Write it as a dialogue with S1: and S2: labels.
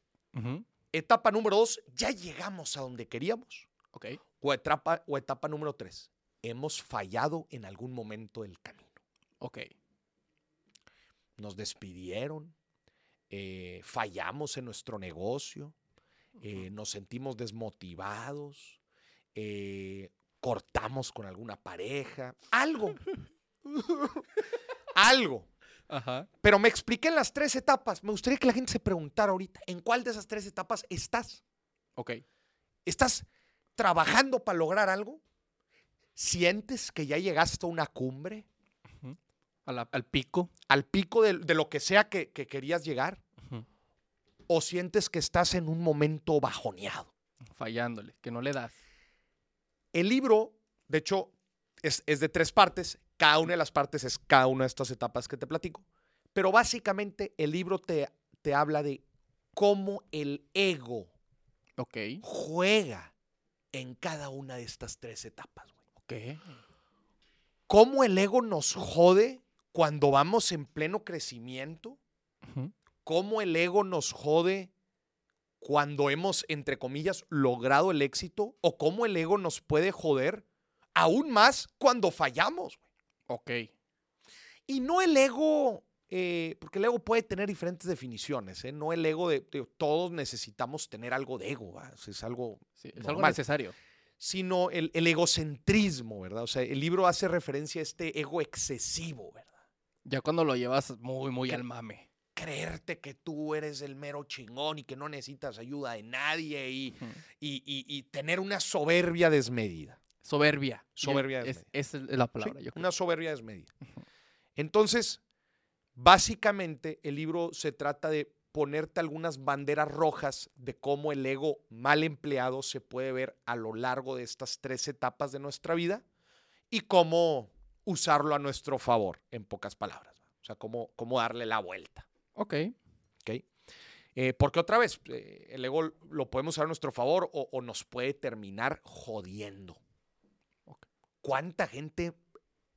S1: Ujú.
S2: etapa número dos, ya llegamos a donde queríamos,
S1: Ok.
S2: o etapa, o etapa número tres, hemos fallado en algún momento del camino.
S1: Ok.
S2: Nos despidieron, eh, fallamos en nuestro negocio, eh, nos sentimos desmotivados, eh, cortamos con alguna pareja, algo, algo.
S1: Ajá.
S2: Pero me expliqué en las tres etapas. Me gustaría que la gente se preguntara ahorita, ¿en cuál de esas tres etapas estás?
S1: Ok.
S2: ¿Estás trabajando para lograr algo? ¿Sientes que ya llegaste a una cumbre?
S1: A la- al pico.
S2: ¿Al pico de, de lo que sea que, que querías llegar?
S1: Ujú.
S2: ¿O sientes que estás en un momento bajoneado?
S1: Fallándole. Que no le das.
S2: El libro, de hecho, es, es de tres partes. Cada una de las partes es cada una de estas etapas que te platico. Pero básicamente el libro te, te habla de cómo el ego
S1: Ok.
S2: juega en cada una de estas tres etapas. güey.
S1: Ok.
S2: Cómo el ego nos jode cuando vamos en pleno crecimiento,
S1: Ujú.
S2: cómo el ego nos jode cuando hemos, entre comillas, logrado el éxito, o cómo el ego nos puede joder aún más cuando fallamos. güey.
S1: Ok.
S2: Y no el ego, eh, porque el ego puede tener diferentes definiciones, ¿eh? no el ego de, de- todos necesitamos tener algo de ego, ¿va? O sea, es algo
S1: Sí, es algo
S2: Normal.
S1: necesario.
S2: sino el, el egocentrismo, ¿verdad? O sea, el libro hace referencia a este ego excesivo, ¿verdad?
S1: Ya cuando lo llevas muy, muy
S2: Que-
S1: al mame.
S2: Creerte que tú eres el mero chingón y que no necesitas ayuda de nadie y,
S1: Ujú.
S2: y- y- y tener una soberbia desmedida.
S1: Soberbia. Y
S2: Soberbia
S1: Es,
S2: desmedida.
S1: esa es la
S2: ¿sí?
S1: palabra. yo creo.
S2: Una soberbia desmedida. Entonces, básicamente el libro se trata de ponerte algunas banderas rojas de cómo el ego mal empleado se puede ver a lo largo de estas tres etapas de nuestra vida y cómo usarlo a nuestro favor, en pocas palabras. O sea, cómo, cómo darle la vuelta.
S1: Ok.
S2: ¿ok? Eh, porque otra vez, eh, el ego lo podemos usar a nuestro favor o, o nos puede terminar jodiendo.
S1: Ok.
S2: ¿Cuánta gente?